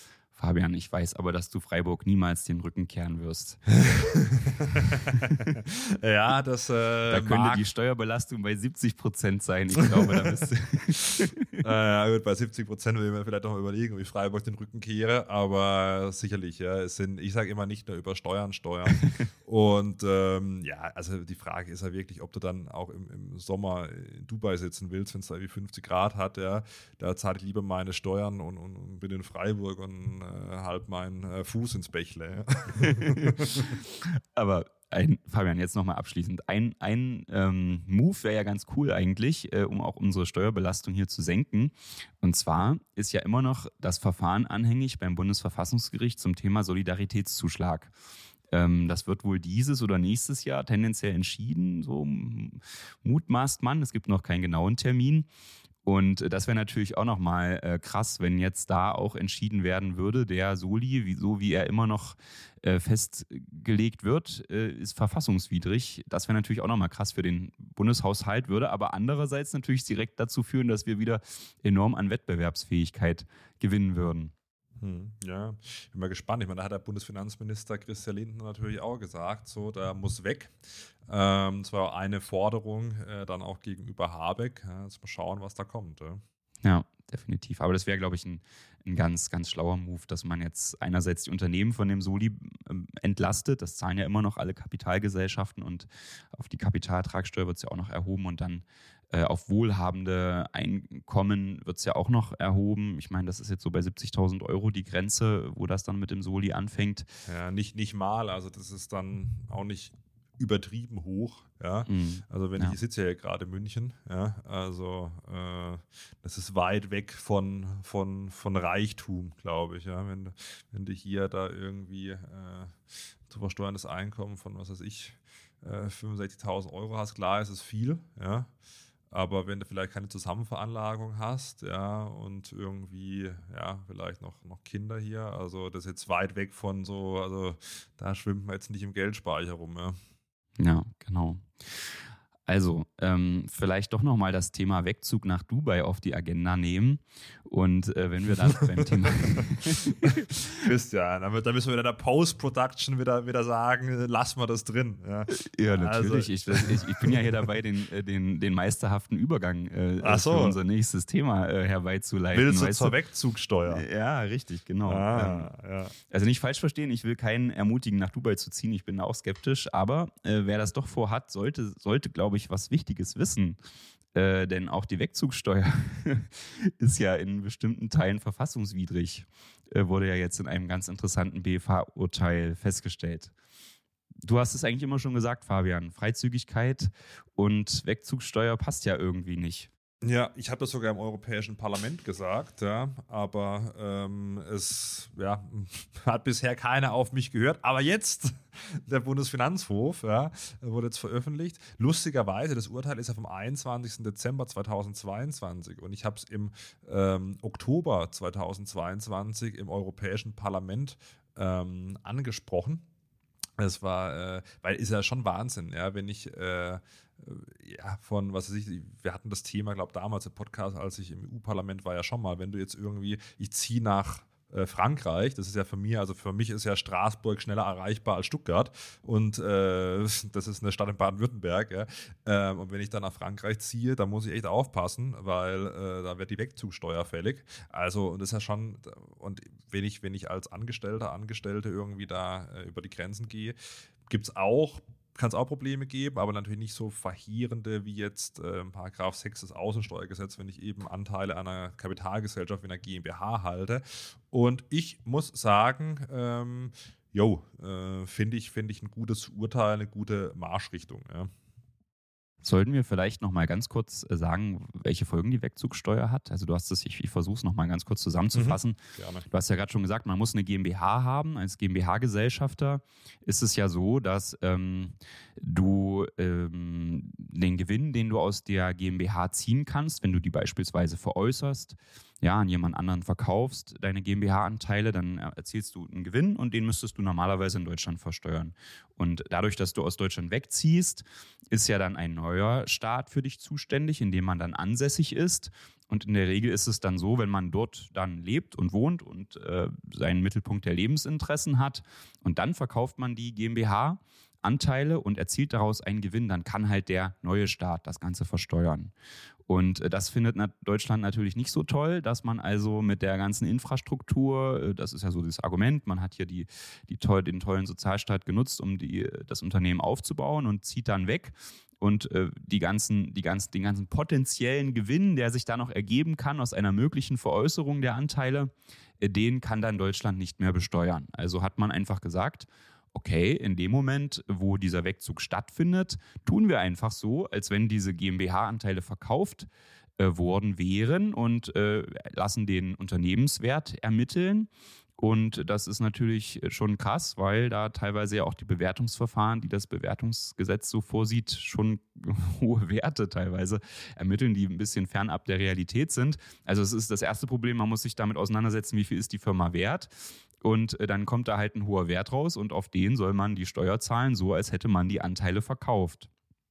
Fabian, ich weiß aber, dass du Freiburg niemals den Rücken kehren wirst. ja, das. Äh, da könnte mag. die Steuerbelastung bei 70 Prozent sein. Ich glaube, da müsste. äh, ja, gut, bei 70 Prozent würde ich mir vielleicht noch überlegen, ob ich Freiburg den Rücken kehre. Aber sicherlich, ja, es sind, ich sage immer nicht nur über Steuern, Steuern. Und ähm, ja, also die Frage ist ja wirklich, ob du dann auch im, im Sommer in Dubai sitzen willst, wenn es da irgendwie 50 Grad hat. Ja, da zahle ich lieber meine Steuern und, und, und bin in Freiburg und äh, halt meinen äh, Fuß ins Bächle. Ja. Aber ein, Fabian, jetzt nochmal abschließend. Ein, ein ähm, Move wäre ja ganz cool eigentlich, äh, um auch unsere Steuerbelastung hier zu senken. Und zwar ist ja immer noch das Verfahren anhängig beim Bundesverfassungsgericht zum Thema Solidaritätszuschlag. Ähm, das wird wohl dieses oder nächstes Jahr tendenziell entschieden, so mutmaßt man. Es gibt noch keinen genauen Termin. Und das wäre natürlich auch nochmal äh, krass, wenn jetzt da auch entschieden werden würde, der Soli, wie, so wie er immer noch äh, festgelegt wird, äh, ist verfassungswidrig. Das wäre natürlich auch nochmal krass für den Bundeshaushalt, würde aber andererseits natürlich direkt dazu führen, dass wir wieder enorm an Wettbewerbsfähigkeit gewinnen würden. Hm, ja, ich bin mal gespannt. Ich meine, da hat der Bundesfinanzminister Christian Lindner natürlich auch gesagt, so, da muss weg. Ähm, das war eine Forderung äh, dann auch gegenüber Habeck. Ja, jetzt mal schauen, was da kommt. Ja, ja definitiv. Aber das wäre, glaube ich, ein, ein, ganz, ganz schlauer Move, dass man jetzt einerseits die Unternehmen von dem Soli ähm, entlastet. Das zahlen ja immer noch alle Kapitalgesellschaften und auf die Kapitalertragssteuer wird es ja auch noch erhoben und dann äh, auf wohlhabende Einkommen wird es ja auch noch erhoben. Ich meine, das ist jetzt so bei 70.000 Euro die Grenze, wo das dann mit dem Soli anfängt. Ja, nicht, nicht mal. Also das ist dann auch nicht übertrieben hoch. Ja, mhm. also wenn ja. ich, sitze ja gerade in München, ja, also äh, das ist weit weg von, von, von Reichtum, glaube ich. Ja, wenn, wenn du hier da irgendwie äh, zu versteuerndes Einkommen von, was weiß ich, äh, 65.000 Euro hast, klar ist es viel, ja. Aber wenn du vielleicht keine Zusammenveranlagung hast, ja, und irgendwie, ja, vielleicht noch, noch Kinder hier, also das ist jetzt weit weg von so, also da schwimmt man jetzt nicht im Geldspeicher rum, ja. Ja, genau. Also, ähm, vielleicht doch nochmal das Thema Wegzug nach Dubai auf die Agenda nehmen. Und äh, wenn wir dann beim Thema. Christian, da, da müssen wir in der Post-Production wieder, wieder sagen, lassen wir das drin. Ja, ja natürlich. Also. Ich, ich, ich, bin ja hier dabei, den, äh, den, den meisterhaften Übergang äh, so. für unser nächstes Thema äh, herbeizuleiten. Willst du zur du? Wegzugsteuer? Ja, richtig, genau. Ah, ähm, ja. Also nicht falsch verstehen, ich will keinen ermutigen, nach Dubai zu ziehen. Ich bin da auch skeptisch. Aber äh, wer das doch vorhat, sollte, sollte glaube ich, was Wichtiges wissen. Äh, denn auch die Wegzugsteuer ist ja in bestimmten Teilen verfassungswidrig, äh, wurde ja jetzt in einem ganz interessanten BFH-Urteil festgestellt. Du hast es eigentlich immer schon gesagt, Fabian. Freizügigkeit und Wegzugsteuer passt ja irgendwie nicht. Ja, ich habe das sogar im Europäischen Parlament gesagt, ja, aber ähm, es ja, hat bisher keiner auf mich gehört. Aber jetzt, der Bundesfinanzhof, ja, wurde jetzt veröffentlicht. Lustigerweise, das Urteil ist ja vom 21. Dezember 2022 und ich habe es im ähm, Oktober 2022 im Europäischen Parlament ähm, angesprochen. Es war, äh, weil ist ja schon Wahnsinn, ja, wenn ich äh, ja, von, was weiß ich, wir hatten das Thema, glaube damals im Podcast, als ich im EU-Parlament war, ja schon mal, wenn du jetzt irgendwie, ich ziehe nach äh, Frankreich, das ist ja für mich, also für mich ist ja Straßburg schneller erreichbar als Stuttgart und äh, das ist eine Stadt in Baden-Württemberg. Ja. Ähm, und wenn ich dann nach Frankreich ziehe, dann muss ich echt aufpassen, weil äh, da wird die Wegzugsteuer fällig. Also und das ist ja schon, und wenn ich, wenn ich als Angestellter, Angestellte irgendwie da äh, über die Grenzen gehe, gibt es auch kann es auch Probleme geben, aber natürlich nicht so verheerende wie jetzt äh, Paragraph 6 des Außensteuergesetzes, wenn ich eben Anteile einer Kapitalgesellschaft wie einer GmbH halte. Und ich muss sagen, ähm, jo, äh, finde ich, find ich ein gutes Urteil, eine gute Marschrichtung. Ja. Sollten wir vielleicht noch mal ganz kurz äh, sagen, welche Folgen die Wegzugsteuer hat? Also du hast es, ich, ich versuche es noch mal ganz kurz zusammenzufassen. Mhm, du hast ja gerade schon gesagt, man muss eine GmbH haben. Als GmbH-Gesellschafter ist es ja so, dass ähm, du ähm, den Gewinn, den du aus der GmbH ziehen kannst, wenn du die beispielsweise veräußerst, ja, an jemand anderen verkaufst, deine GmbH-Anteile, dann erzielst du einen Gewinn und den müsstest du normalerweise in Deutschland versteuern. Und dadurch, dass du aus Deutschland wegziehst, ist ja dann ein neuer Staat für dich zuständig, in dem man dann ansässig ist. Und in der Regel ist es dann so, wenn man dort dann lebt und wohnt und äh, seinen Mittelpunkt der Lebensinteressen hat und dann verkauft man die GmbH, Anteile und erzielt daraus einen Gewinn, dann kann halt der neue Staat das Ganze versteuern. Und äh, das findet Deutschland natürlich nicht so toll, dass man also mit der ganzen Infrastruktur, äh, das ist ja so das Argument, man hat hier die, die toll, den tollen Sozialstaat genutzt, um die, das Unternehmen aufzubauen und zieht dann weg. Und äh, die ganzen, die ganzen, den ganzen potenziellen Gewinn, der sich da noch ergeben kann aus einer möglichen Veräußerung der Anteile, den kann dann Deutschland nicht mehr besteuern. Also hat man einfach gesagt, okay, in dem Moment, wo dieser Wegzug stattfindet, tun wir einfach so, als wenn diese GmbH-Anteile verkauft äh, worden wären und äh, lassen den Unternehmenswert ermitteln. Und das ist natürlich schon krass, weil da teilweise ja auch die Bewertungsverfahren, die das Bewertungsgesetz so vorsieht, schon hohe Werte teilweise ermitteln, die ein bisschen fernab der Realität sind. Also es ist das erste Problem, man muss sich damit auseinandersetzen, wie viel ist die Firma wert. Und äh, dann kommt da halt ein hoher Wert raus und auf den soll man die Steuer zahlen, so als hätte man die Anteile verkauft.